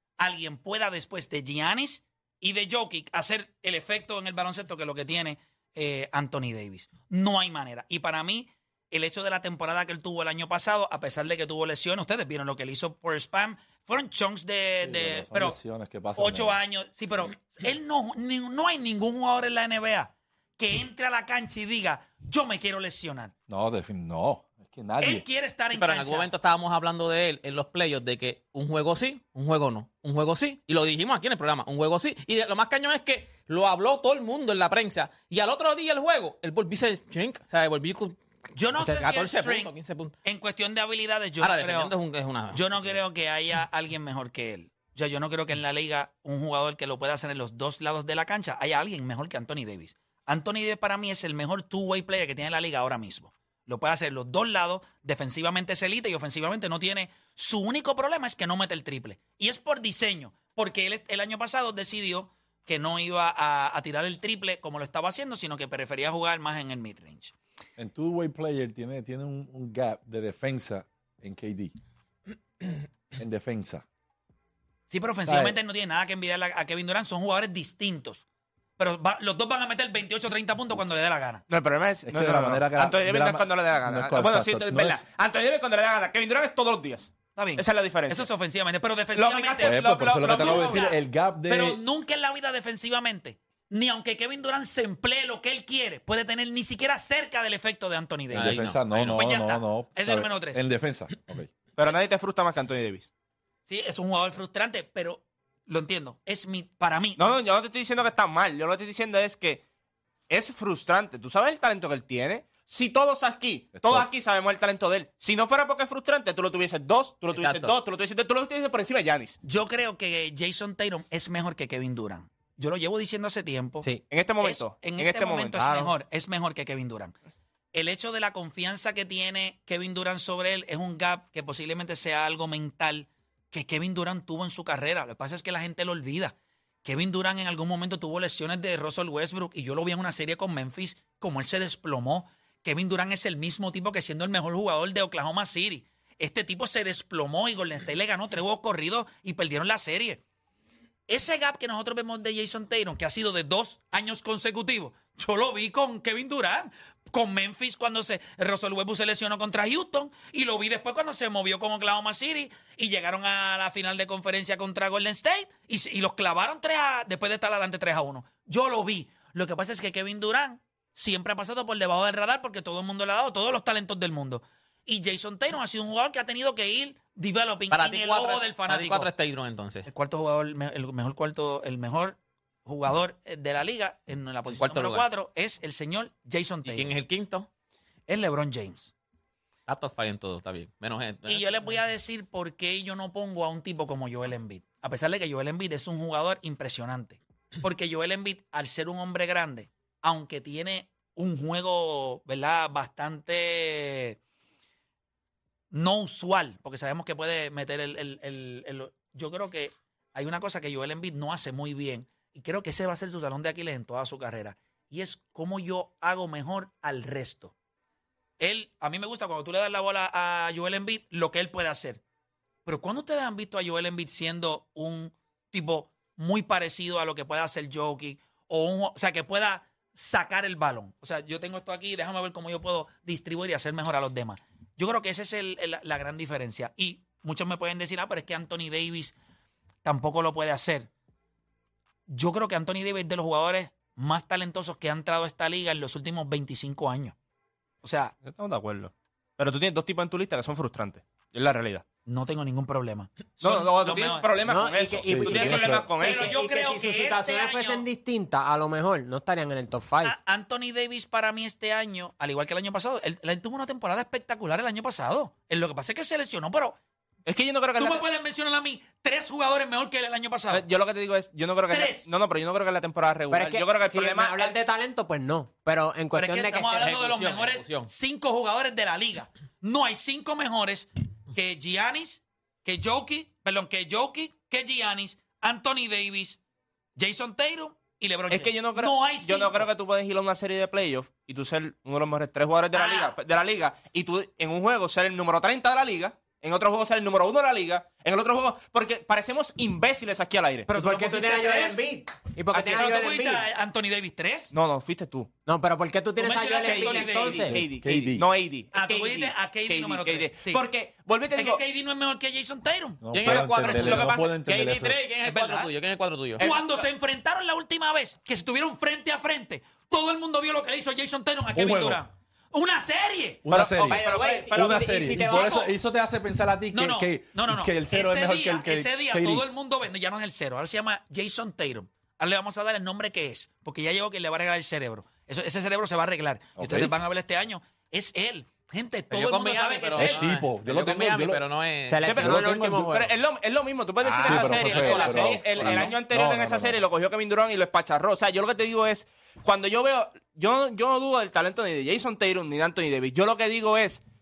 alguien pueda después de Giannis y de Jokic hacer el efecto en el baloncesto que lo que tiene eh, Anthony Davis. No hay manera. Y para mí, el hecho de la temporada que él tuvo el año pasado, a pesar de que tuvo lesiones, ustedes vieron lo que él hizo por spam, fueron chunks de... Sí, Eh, de- pero son pero lesiones que pasan, ocho ¿no? años. Sí, pero él no, ni- no hay ningún jugador en la NBA que entre a la cancha y diga, yo me quiero lesionar. No, de fin, no. Es que Él nadie. quiere estar Sí, en pero en cancha. algún momento estábamos hablando de él en los playoffs de que un juego sí, un juego no, un juego sí. Y lo dijimos aquí en el programa, un juego sí. Y de- lo más cañón es que lo habló todo el mundo en la prensa. Y al otro día el juego, él volvió se shrink, o sea, volvió con yo no o sea, sé si el 14 string, puntos, 15 puntos. en cuestión de habilidades, yo Ahora, no creo, defendiendo es, un- es una... yo no creo que haya alguien mejor que él. O sea, yo no creo que en la liga un jugador que lo pueda hacer en los dos lados de la cancha haya alguien mejor que Anthony Davis. Anthony Davis para mí es el mejor two-way player que tiene la liga ahora mismo. Lo puede hacer en los dos lados, defensivamente es elite y ofensivamente no tiene. Su único problema es que no mete el triple. Y es por diseño, porque él el año pasado decidió que no iba a, a tirar el triple como lo estaba haciendo, sino que prefería jugar más en el midrange. En two-way player tiene, tiene un, un gap de defensa en KD. en defensa. Sí, pero ofensivamente ¿Sabes? no tiene nada que envidiar a Kevin Durant. Son jugadores distintos. Pero va- los dos van a meter 28 o 30 puntos cuando le dé la gana. No, el problema es. Es no, no, que de la no, no. manera que la- Anthony de Davis la no es ma- cuando le dé la no es gana. cuando- bueno, sí, exacto, es no verdad. es- Anthony Davis cuando le dé la gana. Kevin Durant es todos los días. Está bien. Esa es la diferencia. Eso es ofensivamente. Pero Lógicamente, defensivamente. Pues, lo- por eso lo- lo que lo te acabo de mismo- decir, el gap de. Pero nunca en la vida defensivamente, ni aunque Kevin Durant se emplee lo que él quiere, puede tener ni siquiera cerca del efecto de Anthony en Davis. Ahí defensa, no, no, ahí no, no. no. Pues ya está. no, Es del ¿sabes? menos tres. En defensa. ok. Pero nadie te frustra más que Anthony Davis. Sí, es un jugador frustrante, pero lo entiendo. Es mi, para mí. No, no, yo no te estoy diciendo que está mal. Yo lo que estoy diciendo es que es frustrante. ¿Tú sabes el talento que él tiene? Si todos aquí, Exacto. todos aquí sabemos el talento de él. Si no fuera porque es frustrante, tú lo tuvieses dos, tú lo tuvieses Exacto. dos, tú lo tuvieses tres, tú lo tuvieses por encima de Yanis. Yo creo que Jason Tatum es mejor que Kevin Durant. Yo lo llevo diciendo hace tiempo. Sí. En este momento. Es- en, este, momento, es Claro. mejor, es mejor que Kevin Durant. El hecho de la confianza que tiene Kevin Durant sobre él es un gap que posiblemente sea algo mental que Kevin Durant tuvo en su carrera. Lo que pasa es que la gente lo olvida. Kevin Durant en algún momento tuvo lesiones de Russell Westbrook y yo lo vi en una serie con Memphis, como él se desplomó. Kevin Durant es el mismo tipo que siendo el mejor jugador de Oklahoma City. Este tipo se desplomó y Golden State le ganó tres juegos corridos y perdieron la serie. Ese gap que nosotros vemos de Jason Tatum, que ha sido de dos años consecutivos, yo lo vi con Kevin Durant, con Memphis cuando se Russell Westbrook se lesionó contra Houston y lo vi después cuando se movió con Oklahoma City y llegaron a la final de conferencia contra Golden State y, se- y los clavaron tres a, después de estar adelante 3 a 1. Yo lo vi. Lo que pasa es que Kevin Durant siempre ha pasado por debajo del radar porque todo el mundo le ha dado todos los talentos del mundo. Y Jason Tatum ha sido un jugador que ha tenido que ir developing Para en ti el cuatro, ojo del para ti fanático. cuatro es Tatum, entonces. El cuarto jugador, me- el mejor cuarto, el mejor jugador eh, de la liga en la posición cuarto número lugar. 4 es el señor Jason ¿Y Taylor. quién es el quinto? LeBron James. Está top five en todo, está bien. Menos él. Y yo les voy a decir por qué yo no pongo a un tipo como Joel Embiid. A pesar de que Joel Embiid es un jugador impresionante. Porque Joel Embiid, al ser un hombre grande, aunque tiene un juego, ¿verdad? Bastante no usual, porque sabemos que puede meter el, el- el- el- Yo creo que hay una cosa que Joel Embiid no hace muy bien, y creo que ese va a ser su salón de Aquiles en toda su carrera, y es cómo yo hago mejor al resto. Él, a mí me gusta cuando tú le das la bola a Joel Embiid, lo que él puede hacer. Pero cuando ustedes han visto a Joel Embiid siendo un tipo muy parecido a lo que puede hacer Jokic o un, o sea, que pueda sacar el balón. O sea, yo tengo esto aquí, déjame ver cómo yo puedo distribuir y hacer mejor a los demás. Yo creo que esa es el- el- la gran diferencia. Y muchos me pueden decir, ah, pero es que Anthony Davis tampoco lo puede hacer. Yo creo que Anthony Davis es de los jugadores más talentosos que han entrado a esta liga en los últimos 25 años. O sea, Estamos de acuerdo. Pero tú tienes dos tipos en tu lista que son frustrantes. Es la realidad. no tengo ningún problema. No, Son no, no, tú los tienes mejores. problemas No, con y pues, eso. que- y- tú y- tienes y- problemas con pero eso. yo Y creo si que sus este situaciones año- Ah, fuesen distintas, a lo mejor no estarían en el top 5. A- Anthony Davis para mí este año, al igual que el año pasado, él, él tuvo una temporada espectacular el año pasado. Eh, Lo que pasa es que se lesionó, pero Es que yo no creo que tú la- me puedes mencionar a mí tres jugadores mejor que él el año pasado. Yo lo que te digo es, yo no creo que Tres. no, no, pero yo no creo que en la temporada Pero regular. es que yo creo que el si problema me hablas de talento, pues no. Pero en pero es que cuestión de que este estamos hablando de los ejecución, mejores ejecución. cinco jugadores de la liga. No hay cinco mejores que Giannis, que Jokic, perdón, que Jokic, que Giannis, Anthony Davis, Jason Tatum y LeBron Es que James. yo no creo, hay yo no cinco. creo que tú puedes ir a una serie de playoffs y tú ser uno de los mejores tres jugadores de la Ah. liga, de la liga y tú en un juego ser el número 30 de la liga, en otro juego ser el número uno de la liga, en el otro juego porque parecemos imbéciles aquí al aire. Pero ¿Y por qué no tú tienes a Joel pusiste tres? Embiid? ¿Y por qué Pero tienes a ¿A quién tú Joel pusiste Embiid? a Anthony Davis tres. no, no, fuiste tú. No, pero ¿por qué tú tienes a Joel mencionaste Embiid a Anthony Davis. entonces? KD, KD. KD, no AD. Ah, tú dijiste a KD número tres, sí. Porque vuelve y te Es que digo, KD no es mejor que Jason Tatum. No ¿Quién es puedo el cuatro? entenderle, Lo que no pasa puedo es que entender hay eso. tres, ¿quién es el Es verdad. cuatro tuyo? ¿Quién es el cuatro tuyo? Cuando se enfrentaron la última vez, que estuvieron frente a frente, todo el mundo vio lo que le hizo Jason Tatum a Kevin juego. Durant. Una serie. Una Pero- serie. ok, pero güey, si- pero una si- y serie. si te Por vas eso, con- eso te hace pensar a ti que, No, no, que, no, no, no. que el cero ese es mejor día, que el que Ese día KD. todo el mundo vende, ya no es el cero, ahora se llama Jason Tatum. Ahora le vamos a dar el nombre que es, porque ya llegó que le va a arreglar el cerebro. Eso- ese cerebro se va a arreglar. Y Ok. ustedes van a ver este año, es él. Gente, todo Pero el yo con mundo Miami, sabe que pero... es El él. no, tipo, yo pero lo con tengo, Miami, yo lo- pero no es... Se pero- lesionó en el yo tengo- último yo- Pero juego. es lo, es lo mismo, tú puedes decir Ah, que la pero fue serie. feo, en la pero- serie, el, pero el no. año anterior No, en no, esa no, serie no. lo cogió Kevin Durant y lo espacharró. O sea, yo lo que te digo es, cuando yo veo, yo no, yo no dudo del talento ni de Jason Tatum ni de Anthony Davis. Yo lo que digo es,